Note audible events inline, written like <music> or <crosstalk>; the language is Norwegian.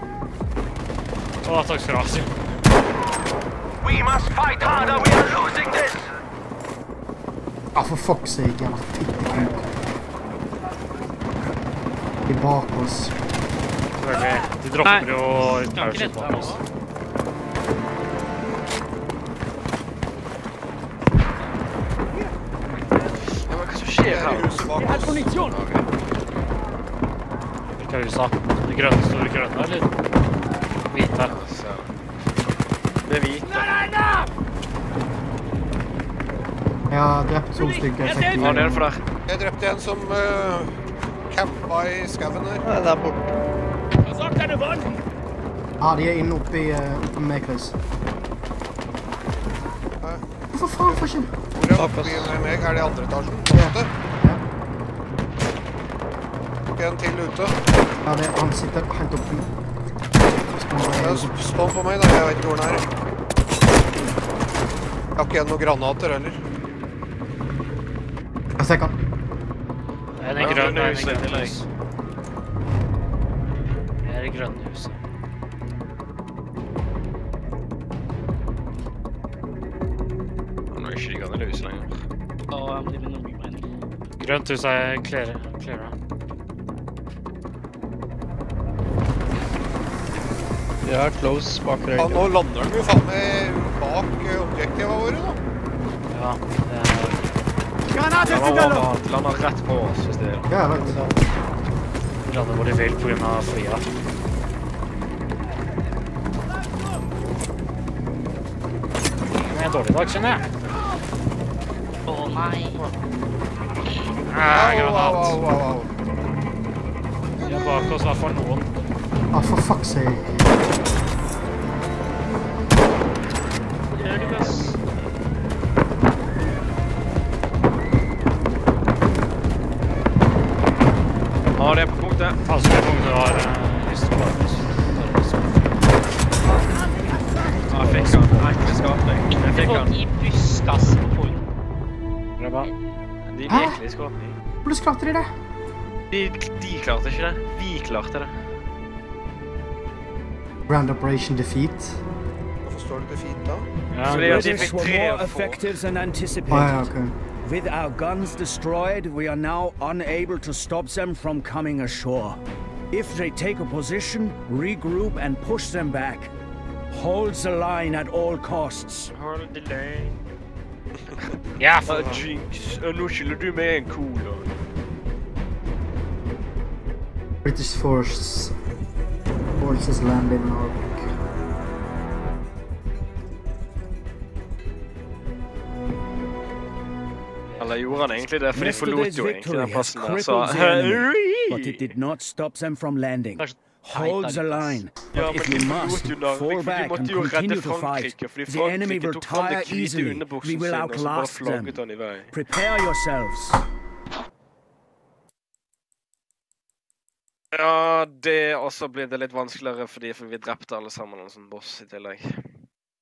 Å, takk skal du ha. Simen. We must fight harder. We are losing this. Ja, for fuck's sake, jævla fittekuk. De er bak oss. Selvfølgelig. De dropper jo Skal ikke parachute bak oss. nå. er men hva som skjer Det er her? Hvilke hus da? De grønne, store grønne, eller? Hvite. her. Det er hvite. Jeg har drept to stykker. Jeg fikk for der? Jeg drepte en som uh, campa i skauen her. Nei, det er borte. Ja, de er inne oppe i uh, oppe med Chris. Hvorfor faen får ikke Hvor er oppi med meg? Er det i andre etasjen? Ja. Ute? Ja. En til ute. Ja, det, han sitter helt oppe. Ja, på meg, da. Jeg vet ikke hvor den er. Jeg har ikke igjen noen granater heller. Jeg ser han. En Ja, grønn, grønne huset tillegg. er i grønne huset. Nå er ikke de grønne huset lenger. Jeg må drive noen byberegning. Grønt hus er clear. clear. Vi er close bak Ja, nå lander de jo faen meg bak eh, objektiva våre, da. Ja, er... Der Luft! lander, lander rett på oss hvis det gjør. Ja, jeg vet. Lander hvor de vil på grunn av flyet. Det er en dårlig dag, skjønner jeg. Å nei. Ah, Au, au, granat. au, au, au. De er bak oss, i hvert fall noen. Ah, for fuck's sake. Er på. Altså, det kommer til å. Ja, jeg fikk han. Ekle skapning. Jeg fikk han. I buskas på point. De virkelig skapning. Hvordan klarte de det? De, de klarte ikke det. Vi klarte det. Grand Operation Defeat. Hvorfor står det defeat da? Ja, Fordi de fikk tre og få. ja, ok. With our guns destroyed, we are now unable to stop them from coming ashore. If they take a position, regroup and push them back. Hold the line at all costs. Hold the line. <laughs> Ja, for Ah, Jinx. Ah, Nå skylder du meg en cola. British force forces land in Eller gjorde han egentlig det? For de forlot jo egentlig den plassen der. Så <laughs> but it did not stop them from landing. Holds a line. Ja, But if you must, fall back and continue to fight. The enemy will tire easily. We will outlast them. Prepare yourselves. Ja, det også blir det litt vanskeligere fordi for vi drepte alle sammen en sånn boss i tillegg.